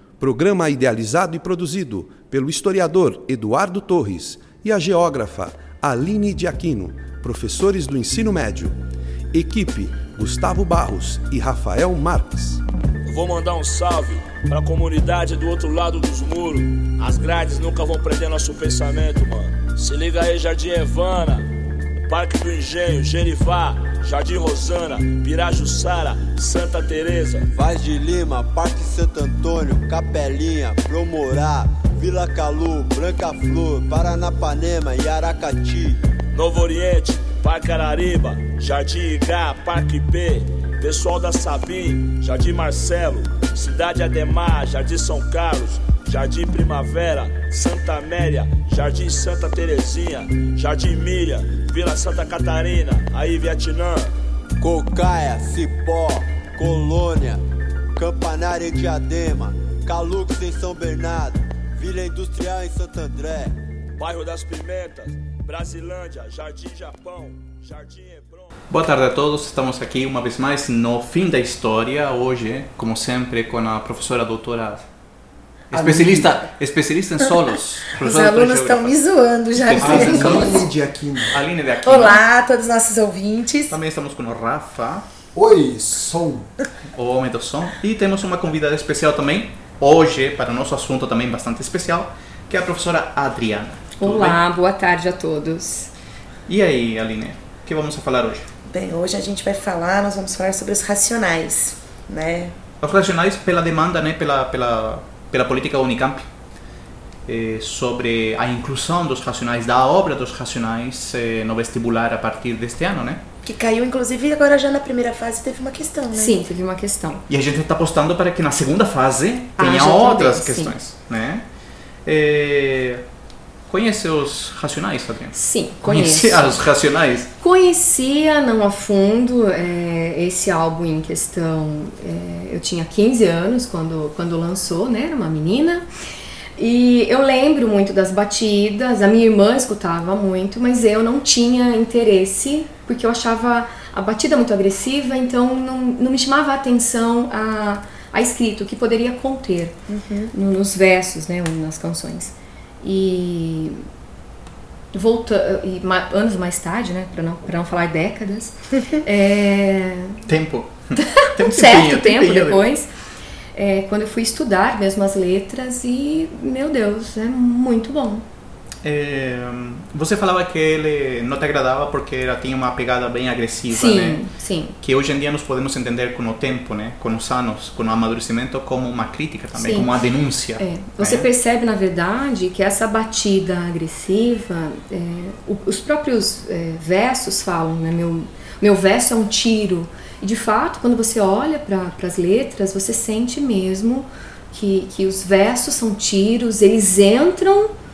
Programa idealizado e produzido pelo historiador Eduardo Torres e a geógrafa Aline de Aquino, professores do ensino médio. Equipe Gustavo Barros e Rafael Marques. Vou mandar um salve para a comunidade do outro lado dos muros. As grades nunca vão prender nosso pensamento, mano. Se liga aí, Jardim Evana, Parque do Engenho, Gerivá, Jardim Rosana, Pirajussara, Santa Teresa. Vaz de Lima, Parque Santo Antônio, Capelinha, Promorá, Vila Calu, Branca Flor, Paranapanema e Aracati. Novo Oriente, Parque Arariba, Jardim Igá, Parque P, Pessoal da Sabim, Jardim Marcelo, Cidade Ademar, Jardim São Carlos, Jardim Primavera, Santa Amélia, Jardim Santa Terezinha, Jardim Miriam, Vila Santa Catarina, aí Vietnã. Cocaia, Cipó, Colônia, Campanária e Diadema, Calux em São Bernardo, Vila Industrial em Santo André. Bairro das Pimentas, Brasilândia, Jardim Japão, Jardim Hebron. Boa tarde a todos, estamos aqui uma vez mais no fim da história, hoje, como sempre, com a professora doutora especialista, especialista em solos. Os alunos estão me zoando já. Solos. de Aquino. Aline de aqui. Olá a todos os nossos ouvintes. Também estamos com o Rafa, Oi, som. o homem do som. E temos uma convidada especial também, hoje, para o nosso assunto também bastante especial, que é a professora Adriana. Tudo Olá, boa tarde a todos. bem? E aí, Aline, o que vamos falar hoje? Bem, hoje a gente vai falar, nós vamos falar sobre os racionais, né? Os racionais pela demanda, né, pela, pela, pela política Unicamp, eh, sobre a inclusão dos racionais, da obra dos racionais eh, no vestibular a partir deste ano, né? Que caiu, inclusive, agora já na primeira fase teve uma questão, né? Sim, teve uma questão. E a gente está apostando para que na segunda fase tenha Haja outras também, sim. questões, né? Eh, conhece os racionais, Adriana? Sim, conheço. Conhece os racionais? Conhecia, não a fundo, é, esse álbum em questão. é, eu tinha 15 anos quando, quando lançou, né? Era uma menina. E eu lembro muito das batidas, a minha irmã escutava muito, mas eu não tinha interesse, porque eu achava a batida muito agressiva, então não, não me chamava a atenção a, a escrita, o que poderia conter no- nos versos, né? Nas canções. E volta e ma- anos mais tarde, né, para não para não falar décadas, é, Tempo. Tem um certo tempinho, tempo tempinho, né? depois, é, quando eu fui estudar mesmo as letras e meu Deus, é muito bom. Eh, você falava que ele não te agradava porque ela tinha uma pegada bem agressiva, Sim, né? sim. Que hoje em dia nós podemos entender com o tempo, né? Com os anos, com o amadurecimento, como uma crítica também, Sim. como uma denúncia. É, você né? percebe, na verdade, que essa batida agressiva, é, os próprios é, versos falam, né? Meu, meu verso é um tiro. E, de fato, quando você olha para as letras, você sente mesmo que, que os versos são tiros, eles entram